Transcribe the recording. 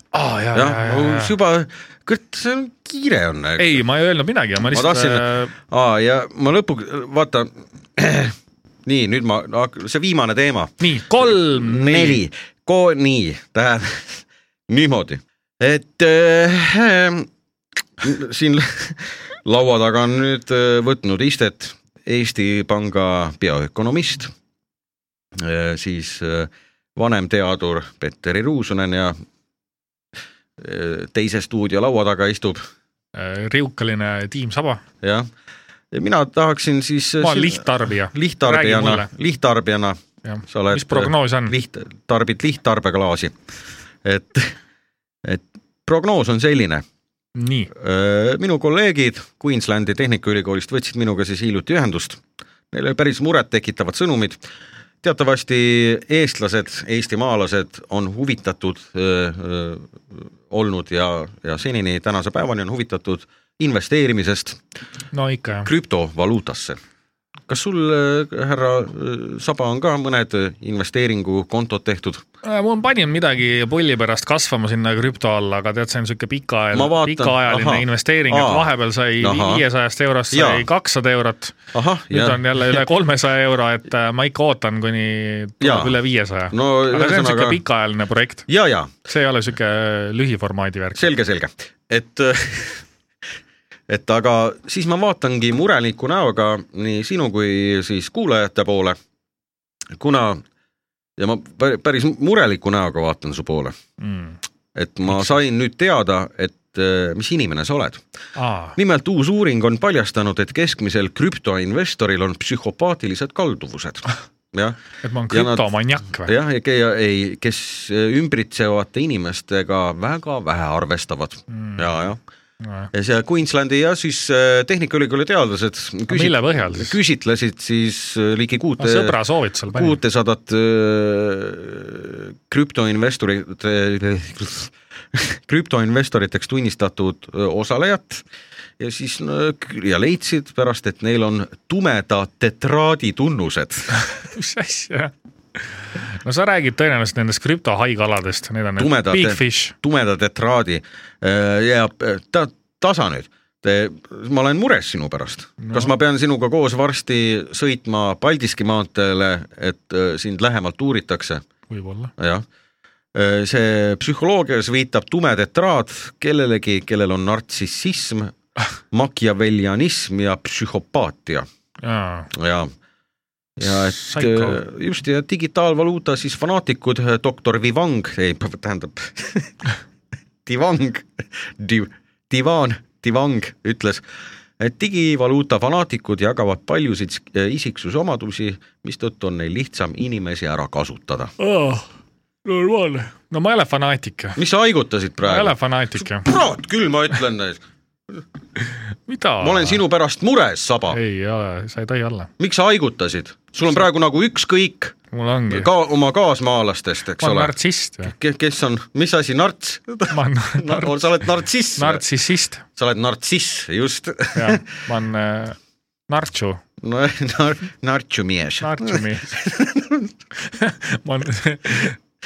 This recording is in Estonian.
aa , ja , ja , jah ja ,, ja . juba , kurat , see on kiire on . ei , ma ei öelnud midagi , ma lihtsalt tahtsin- äh, aa , ja ma lõpuks , vaata , nii , nüüd ma , see viimane teema , nii , kolm , neli . neli , ko- , nii , tähendab niimoodi , et äh, siin laua taga on nüüd äh, võtnud istet Eesti Panga bioökonomist äh, , siis äh, vanemteadur Petteri Ruusunen ja äh, teise stuudio laua taga istub , Äh, riukaline Tiim Saba , jah . ja mina tahaksin siis äh, ma olen lihttarbija . Räägi mulle. lihttarbijana , lihttarbijana , sa oled äh, mis prognoos on ? liht , tarbid lihttarbeklaasi . et , et prognoos on selline , nii , minu kolleegid Queenslandi Tehnikaülikoolist võtsid minuga siis hiljuti ühendust . Neil oli päris murettekitavad sõnumid . teatavasti eestlased , eestimaalased on huvitatud öö, öö, olnud ja , ja senini tänase päevani on huvitatud investeerimisest no ikka jah . krüptovaluutasse . kas sul , härra öö, Saba , on ka mõned öö, investeeringukontod tehtud ? ma Äh, panin midagi pulli pärast kasvama sinna krüpto alla , aga tead , see on niisugune Ma pikaajaline , vaatan. pikaajaline Ahah. investeering , et Aa. vahepeal sai Ahah. viiesajast eurost sai Jaa. kakssada eurot , ahah , nüüd on jälle üle kolmesaja euro , et äh, ma ikka ootan , kuni Jaa. tuleb üle viiesaja . no aga see on niisugune ühesõnaga , pikaajaline projekt , ja , ja see ei ole niisugune lühiformaadi värk . selge , selge , et et aga siis ma vaatangi mureliku näoga nii sinu kui siis kuulajate poole , kuna ja ma pä- päris mureliku näoga vaatan su poole , mm. . et ma sain nüüd teada , et äh, mis inimene sa oled . aa , nimelt uus uuring on paljastanud , et keskmisel krüptoinvestoril on psühhopaatilised kalduvused . Ah. jah , et ma olen Ja nad- krüptomaniak või ? jah , ja ke- ei , äh, Mm. kes ümbritsevate inimestega väga vähe arvestavad ja , jah . ja see Queenslandi ja siis äh, Tehnikaülikooli teadlased küsit- mille , põhjal siis? küsitlesid siis äh, ligi no, kuute Ah, sõbra soovitusel panin Kuut... . kuutesadat äh, krüptoinvestorit , krüptoinvestoriteks tunnistatud äh, osalejat ja siis no, k- ja leidsid pärast , et neil on tumeda tetraadi tunnused . mis asja ? no sa räägid tõenäoliselt nendest krüptohaigaladest , need on need Tumedad- big fish . tumeda tetraadi äh, ja äh, ta , tasa nüüd . Te, ma olen mures sinu pärast no. , kas ma pean sinuga koos varsti sõitma Paldiski maanteele , et äh, sind lähemalt uuritakse ? võib-olla . jah , see psühholoogias viitab tume tetraad kellelegi , kellel on nartsissism , makiavellianism ja psühhopaatia ja , ja et Psycho. äh, just ja digitaalvaluuta siis fanaatikud , doktor Vivang , ei p- tähendab Divang , div- , divan , Divang ütles , et digivaluuta fanaatikud jagavad paljusid s- äh, isiksusomadusi , mistõttu on neil lihtsam inimesi ära kasutada . normaalne . no ma ei ole fanaatik ju . mis sa haigutasid ma ei praegu ole ? fanaatik ju . praad küll , ma ütlen , ma mida ? olen sinu pärast mures , Saba , ei ole , sa ei tohi olla . miks sa haigutasid ? sul on praegu nagu ükskõik mul ongi . ka oma kaasmaalastest , eks ma olen ole , nartsist ju . kes on , mis asi , narts ? ma olen nar- , sa oled nartsiss , nartsissist . sa oled nartsiss , just . jah , ma olen äh, nartsu , no nar- , nartsumies . nartsumees . ma olen ,